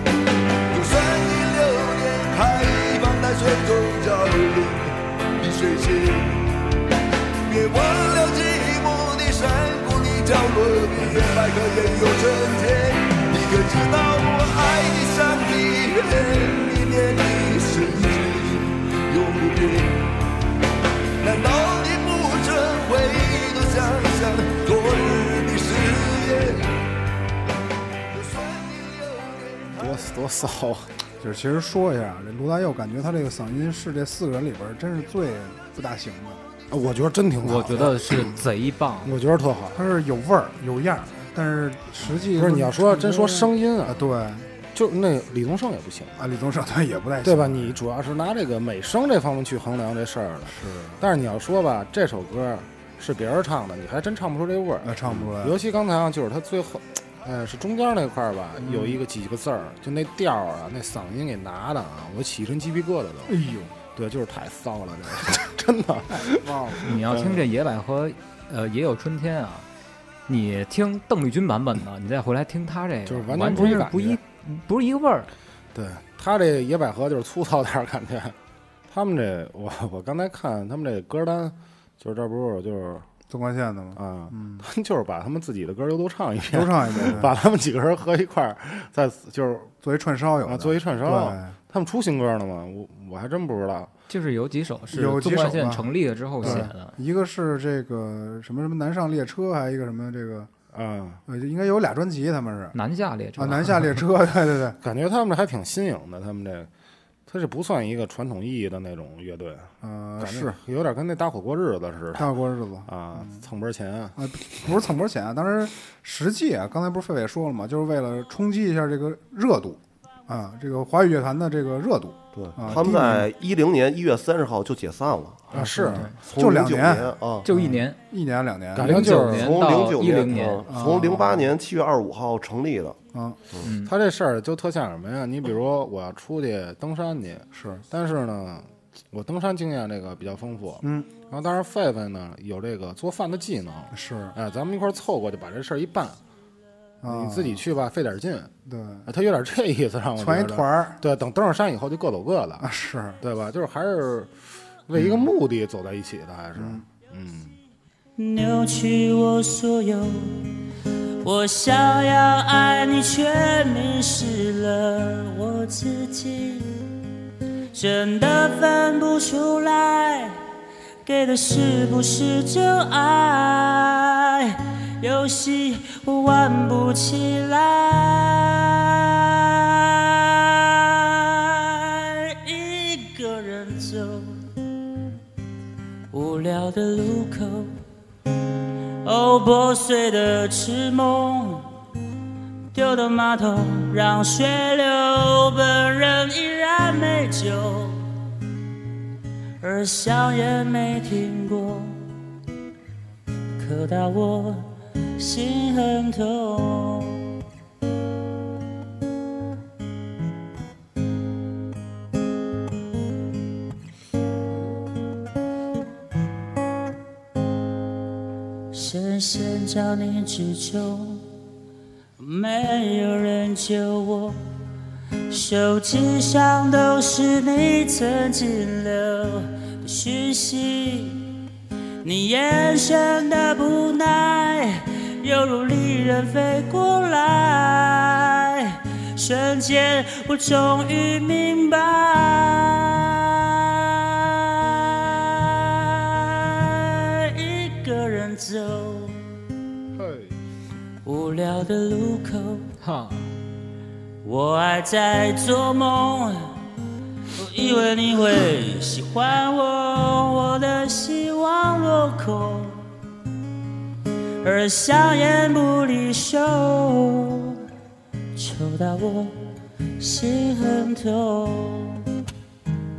就算你留恋还放在水中角落的水仙。别忘了寂寞的山谷里角落里，野百合也有春天。你可知道我爱你、想你、恨你、念你，深情永不变。难道你不曾回头想想昨日的誓言？就算你留恋。多多骚啊！哎 就是其实说一下，啊这卢大佑感觉他这个嗓音是这四个人里边儿真是最不大行啊的，我觉得真挺好的，我觉得是贼棒。我觉得特好。他是有味儿有样儿，但是实际不是你要说真说声音啊啊，，对就是那李宗盛也不行，啊，李宗盛他也不太行啊对吧？你主要是拿这个美声这方面去衡量这事儿的。是但是你要说吧，这首歌是别人唱的，你还真唱不出这味儿。那唱不出来，尤其刚才啊，就是他最后， 呃，是中间那块儿吧，嗯有一个几个字儿，就那调儿啊，那嗓音给拿的啊，我起一身鸡皮疙瘩哎都。呦，对，就是太骚了，这 真 的。忘了你要听这野百合，呃，也有春天啊。你听邓丽君版本的，你再回来听他这个，就是完完全全不一是感不一觉不是一个味儿。对他这野百合就是粗糙点儿感觉。 他们这我我刚才看他们这歌单，就是这不是就是纵贯线的吗？嗯啊， 他们就是把他们自己的歌又都唱一都遍，唱一遍，把他们几个人合一块儿，再就是作为串烧有啊的做一串烧对。他们出新歌了吗？我我还真不知道。就是有几首是有几纵首啊贯线吧成立了之后写的，一个是这个什么什么南上列车，还有一个什么这个啊，呃，应该有俩专辑，他们是南下列车啊，南下列车， 对对对，感觉他们还挺新颖的。他们这，他这不算一个传统意义的那种乐队，啊呃感觉是有点跟那大火过日子似的大过日子嗯啊，蹭波钱嗯啊。啊，不是蹭波钱啊，当时实际啊，刚才不是费伟说了嘛，就是为了冲击一下这个热度啊，这个华语乐坛的这个热度，对啊，他们第一在一零年一月三十号就解散了，啊是，就两09年啊，嗯就一年，一年两年，感觉零就九是年从零到九一零年，年，啊从零八年七月二十五号成立的，嗯，嗯，他这事儿就特像什么呀？你比如我要出去登山去，是但是呢，我登山经验这个比较丰富，嗯，然后当时狒狒呢有这个做饭的技能，是哎，咱们一块儿凑过去把这事儿一办，啊，你自己去吧，费点劲，对，啊他有点这意思让我传一觉得团儿对，等登上山以后就各走各的，啊，是嗯对吧？就是还是为一个目的走在一起的，还是嗯，扭曲我所有，我想要爱你，却迷失了我自己，真的分不出来，给的是不是真爱？游戏我玩不起来，一个人走，无聊的路口。哦，破碎的痴梦，丢到马桶让水流，本人依然没救，而香也没停过，可到我心很痛。深深找你之中，没有人救我。手机上都是你曾经留的讯息，你眼神的不耐，犹如利刃飞过来。瞬间，我终于明白。一个人走，嘿，无聊的路口，哈，我还在做梦。我以为你会喜欢我，我的希望落空，而香烟不离手，抽到我心很痛。